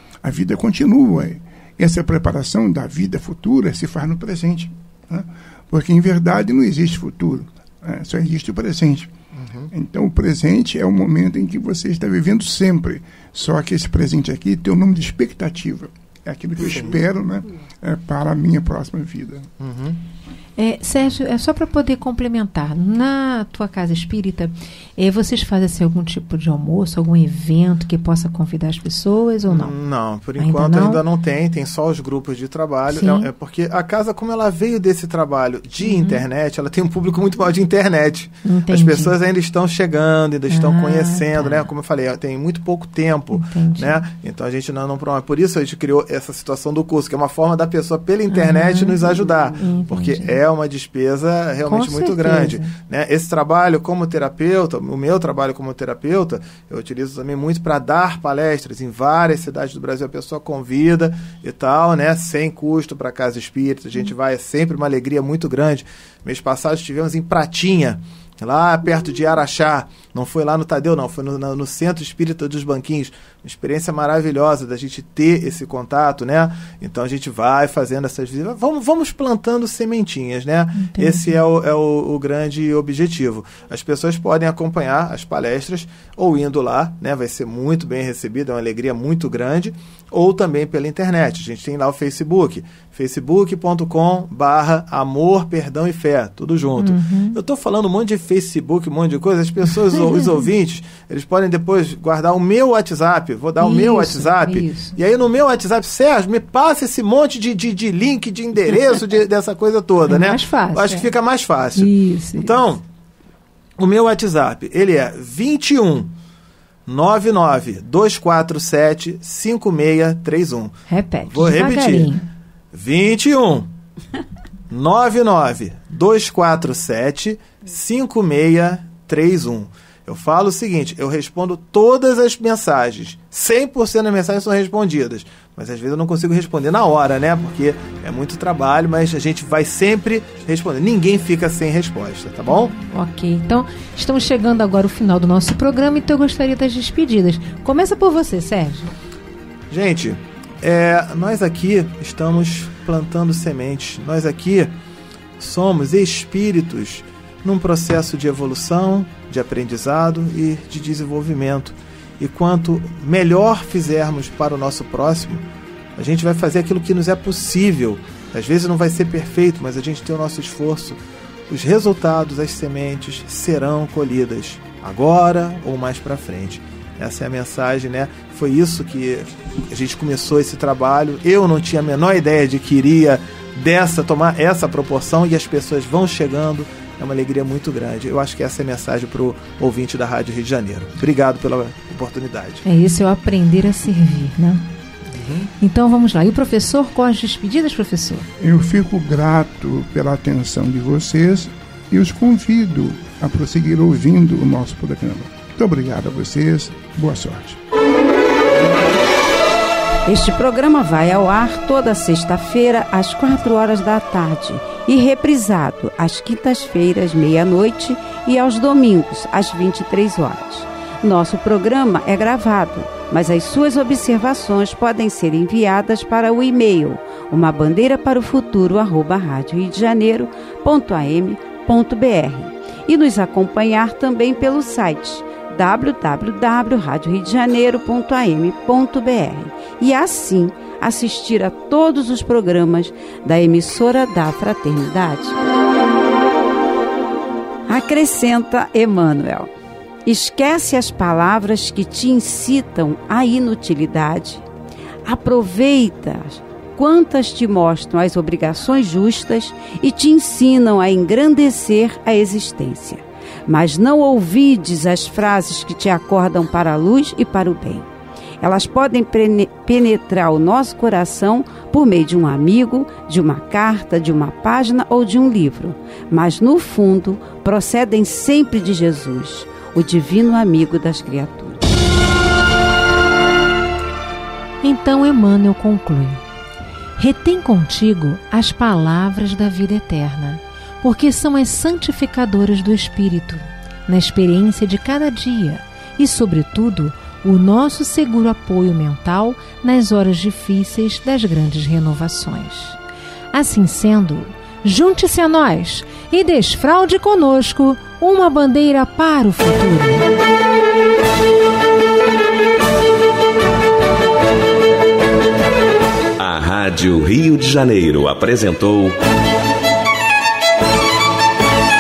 A vida continua. Essa preparação da vida futura se faz no presente. né? Porque, em verdade, não existe futuro. né? Só existe o presente. Então, o presente é o momento em que você está vivendo sempre. Só que esse presente aqui tem o nome de expectativa. É aquilo que eu espero né, é, para a minha próxima vida. É, Sérgio, é só para poder complementar. Na tua casa espírita, é, vocês fazem assim, algum tipo de almoço, algum evento que possa convidar as pessoas ou não? Não, por Ainda enquanto não? ainda não tem, tem só os grupos de trabalho. É, é porque a casa, como ela veio desse trabalho de internet, ela tem um público muito maior de internet. As Entendi. pessoas ainda estão chegando, ainda estão Ah, conhecendo, tá. né? Como eu falei, tem muito pouco tempo, Entendi. né? Então a gente não, não promove. Por isso a gente criou essa situação do curso, que é uma forma da pessoa pela internet Ah, nos ajudar, porque é uma despesa realmente Com muito certeza. grande. Né? Esse trabalho como terapeuta, o meu trabalho como terapeuta, eu utilizo também muito para dar palestras em várias cidades do Brasil. A pessoa convida e tal, né? Sem custo para casa espírita. A gente vai, é sempre uma alegria muito grande. Mês passado estivemos em Pratinha. Lá perto de Araxá, não foi lá no Tadeu, não, foi no, no- Centro Espírita dos Banquinhos. Uma experiência maravilhosa da gente ter esse contato, né? Então a gente vai fazendo essas visitas. Vamos, vamos plantando sementinhas, né? Entendi. Esse é, o, é o, o grande objetivo. As pessoas podem acompanhar as palestras ou indo lá, né? Vai ser muito bem recebido, é uma alegria muito grande. Ou também pela internet. A gente tem lá o Facebook, facebook.com barra amor, perdão e fé, tudo junto. Uhum. Eu tô falando um monte de Facebook, um monte de coisa, as pessoas, os ouvintes, eles podem depois guardar o meu WhatsApp, vou dar o meu Isso, WhatsApp. isso. E aí no meu WhatsApp, Sérgio, me passa esse monte de, de, de link, de endereço, de- dessa coisa toda, É né? mais fácil, Eu acho é. que fica mais fácil. Isso. Então, o meu WhatsApp, ele é 21 99 247 5631. Repete. Vou repetir. devagarinho. 21 99 247 5631. Eu falo o seguinte, eu respondo todas as mensagens. 100% das mensagens são respondidas. Mas às vezes eu não consigo responder na hora, né? Porque é muito trabalho, mas a gente vai sempre responder. Ninguém fica sem resposta, tá bom? Ok, então estamos chegando agora ao final do nosso programa, então eu gostaria das despedidas. Começa por você, Sérgio. Gente, é, nós aqui estamos plantando sementes. Nós aqui somos espíritos num processo de evolução, de aprendizado e de desenvolvimento. E quanto melhor fizermos para o nosso próximo, a gente vai fazer aquilo que nos é possível. Às vezes não vai ser perfeito, mas a gente tem o nosso esforço. Os resultados, as sementes serão colhidas agora ou mais para frente. Essa é a mensagem, né? Foi isso que a gente começou esse trabalho. Eu não tinha a menor ideia de que iria dessa tomar essa proporção e as pessoas vão chegando. É uma alegria muito grande. Eu acho que essa é a mensagem para o ouvinte da Rádio Rio de Janeiro. Obrigado pela oportunidade. É isso, é o aprender a servir, né? Então vamos lá. E o professor, com as despedidas, professor? Eu fico grato pela atenção de vocês e os convido a prosseguir ouvindo o nosso programa. Muito obrigado a vocês. Boa sorte. Este programa vai ao ar toda sexta-feira, às quatro horas da tarde, e reprisado às quintas-feiras, meia-noite, e aos domingos, às 23 horas. Nosso programa é gravado, mas as suas observações podem ser enviadas para o e-mail uma bandeira para o futuro arroba rádio Rio de Janeiro ponto am ponto br e nos acompanhar também pelo site www.radioriodejaneiro.am.br e assim assistir a todos os programas da emissora da Fraternidade. Acrescenta Emmanuel. Esquece as palavras que te incitam à inutilidade. Aproveita quantas te mostram as obrigações justas e te ensinam a engrandecer a existência. Mas não ouvides as frases que te acordam para a luz e para o bem. Elas podem penetrar o nosso coração por meio de um amigo, de uma carta, de uma página ou de um livro, mas no fundo procedem sempre de Jesus, o divino amigo das criaturas. Então Emmanuel conclui: Retém contigo as palavras da vida eterna, porque são as santificadoras do espírito, na experiência de cada dia e, sobretudo, o nosso seguro apoio mental nas horas difíceis das grandes renovações. Assim sendo, junte-se a nós e desfraude conosco uma bandeira para o futuro. A Rádio Rio de Janeiro apresentou.